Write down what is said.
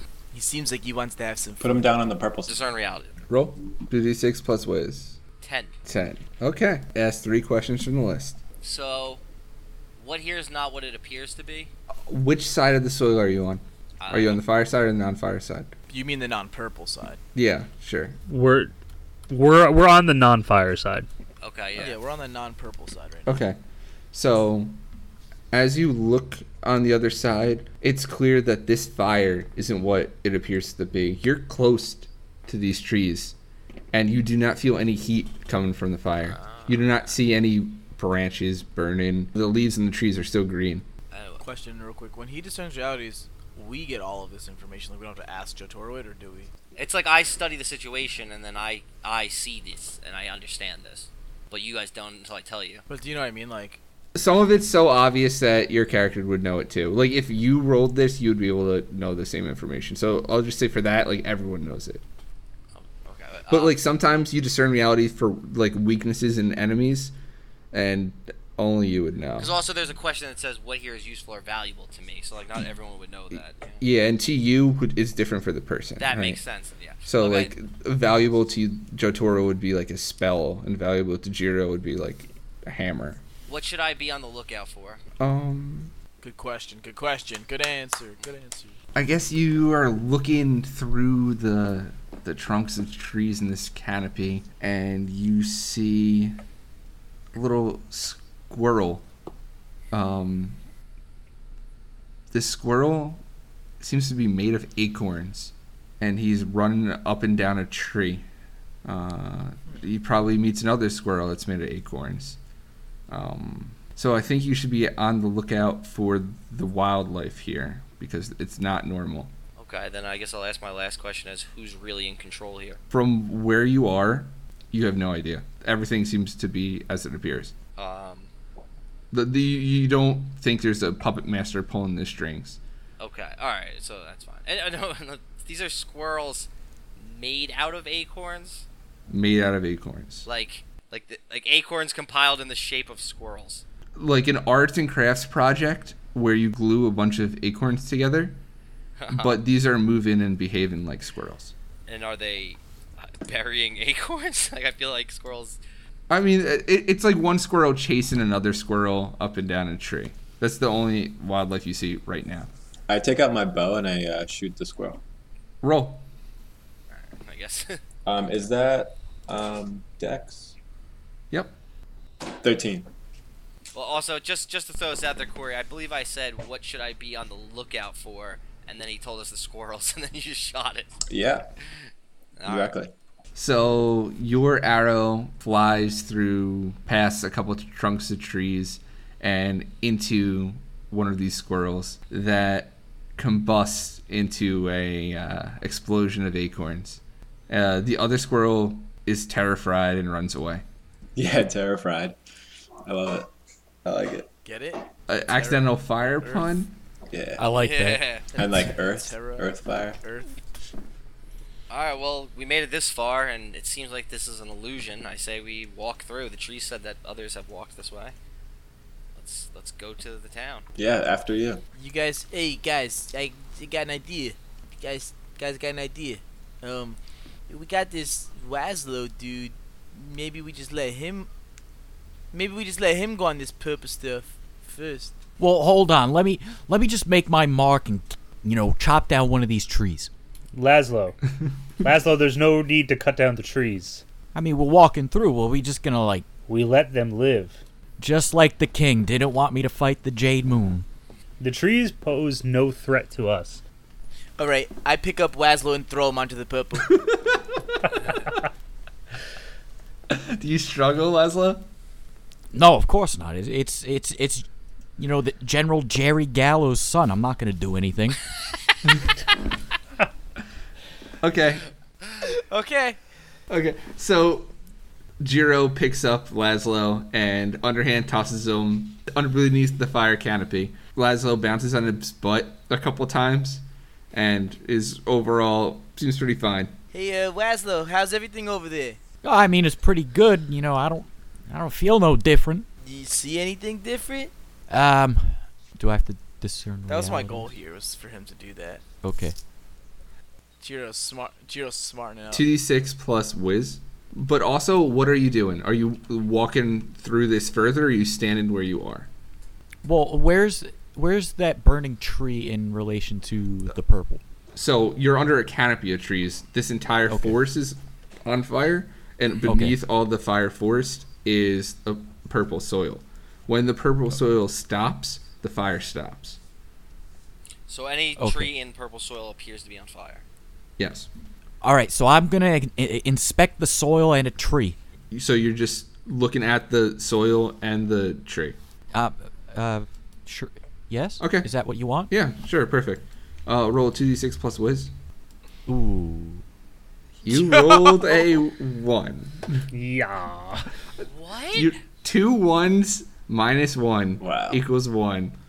He seems like he wants to have some Put fun. them down on the purple. s- Discern reality. Roll. 2d6 plus ways. Ten. 10. Okay. Ask three questions from the list. So, what here is not what it appears to be. Which side of the soil are you on? Uh, Are you on the fire side or the non fire side? You mean the non-purple side? Yeah, sure. We're we're we're on the non-fire side. Okay. Oh, Yeah, Yeah. we're on the non-purple side right now. Okay. So, as you look on the other side, it's clear that this fire isn't what it appears to be. You're close to these trees, and you do not feel any heat coming from the fire. You do not see any branches burning. The leaves on the trees are still green. Anyway. Question real quick. When he discerns realities, we get all of this information. Like we don't have to ask Joe Toro it, or do we? It's like I study the situation and then I I see this and I understand this, but you guys don't until I tell you. But do you know what I mean? Like, Some of it's so obvious that your character would know it too. Like, if you rolled this, you'd be able to know the same information. So, I'll just say for that, like, everyone knows it. Okay. But um, like sometimes you discern reality for like weaknesses in enemies, and only you would know. Because also there's a question that says what here is useful or valuable to me. So like not everyone would know that. Yeah. Yeah, and to you would- is different for the person. That right? makes sense. Yeah. So Okay, like valuable to Jotaro would be like a spell, and valuable to Jiro would be like a hammer. what should I be on the lookout for? Um, good question. Good question. Good answer. Good answer. I guess you are looking through the the trunks of trees in this canopy, and you see a little squirrel. Um, this squirrel seems to be made of acorns, and he's running up and down a tree. Uh, he probably meets another squirrel that's made of acorns. Um, so I think you should be on the lookout for the wildlife here because it's not normal. Okay, then I guess I'll ask my last question as who's really in control here. From where you are, you have no idea. Everything seems to be as it appears. Um. The, the, you don't think there's a puppet master pulling the strings. Okay. All right. So that's fine. And, uh, no, these are squirrels made out of acorns. Made out of acorns. Like like the, like acorns compiled in the shape of squirrels. Like an arts and crafts project where you glue a bunch of acorns together, but these are moving and behaving like squirrels. and are they uh, burying acorns? like I feel like squirrels. I mean, it, it's like one squirrel chasing another squirrel up and down a tree. That's the only wildlife you see right now. I take out my bow and I uh, shoot the squirrel. Roll. I guess. Um, is that um, Dex? Yep. Thirteen. well, also just just to throw this out there, Corey, I believe I said what should I be on the lookout for, and then he told us the squirrels, and then you just shot it. Yeah, All right. exactly. So your arrow flies through past a couple of trunks of trees and into one of these squirrels that combusts into a uh, explosion of acorns. Uh, the other squirrel is terrified and runs away. Yeah, terrified. I love it. I like it. Get it? Uh, accidental fire pun. Yeah. I like that. Yeah. and like Earth, Terra- Earth fire. Earth. All right. Well, we made it this far, and it seems like this is an illusion. I say we walk through. The tree said that others have walked this way. Let's let's go to the town. Yeah, after you. You guys. Hey guys. I I got an idea. Guys. Guys got an idea. Um, we got this Waslow dude. Maybe we just let him. Maybe we just let him go on this purple stuff first. Well, hold on. Let me let me just make my mark and you know chop down one of these trees. Laszlo, Laszlo, there's no need to cut down the trees. I mean, we're walking through. Are we just gonna like? We let them live. Just like the king didn't want me to fight the Jade Moon. The trees pose no threat to us. All right, I pick up Waslow and throw him onto the purple. Do you struggle, Laszlo? No, of course not. It's it's it's, it's you know, the General Jerry Gallo's son. I'm not going to do anything. Okay. okay. Okay. So Jiro picks up Laszlo and underhand tosses him underneath the fire canopy. Laszlo bounces on his butt a couple times and is overall seems pretty fine. Hey, uh, Waslow, how's everything over there? I mean, it's pretty good. You know, I don't I don't feel no different. Do you see anything different? Um, do I have to discern? That was my reality? goal here was for him to do that. Okay. Jiro's smart. Jiro's smart now. 2d6 plus whiz. But also, what are you doing? Are you walking through this further or are you standing where you are? Well, where's where's that burning tree in relation to the purple? So you're under a canopy of trees. This entire Okay. forest is on fire, and Okay. beneath all the fire forest is a purple soil. When the purple soil stops, the fire stops. So any Okay. tree in purple soil appears to be on fire. Yes. All right, so I'm gonna in- in- inspect the soil and a tree. So you're just looking at the soil and the tree. Uh, uh, sure. Yes. Okay. Is that what you want? Yeah, sure, perfect. Uh, roll two d six plus whiz. Ooh. You rolled a one. Yeah. What? You two ones minus one Wow. equals one.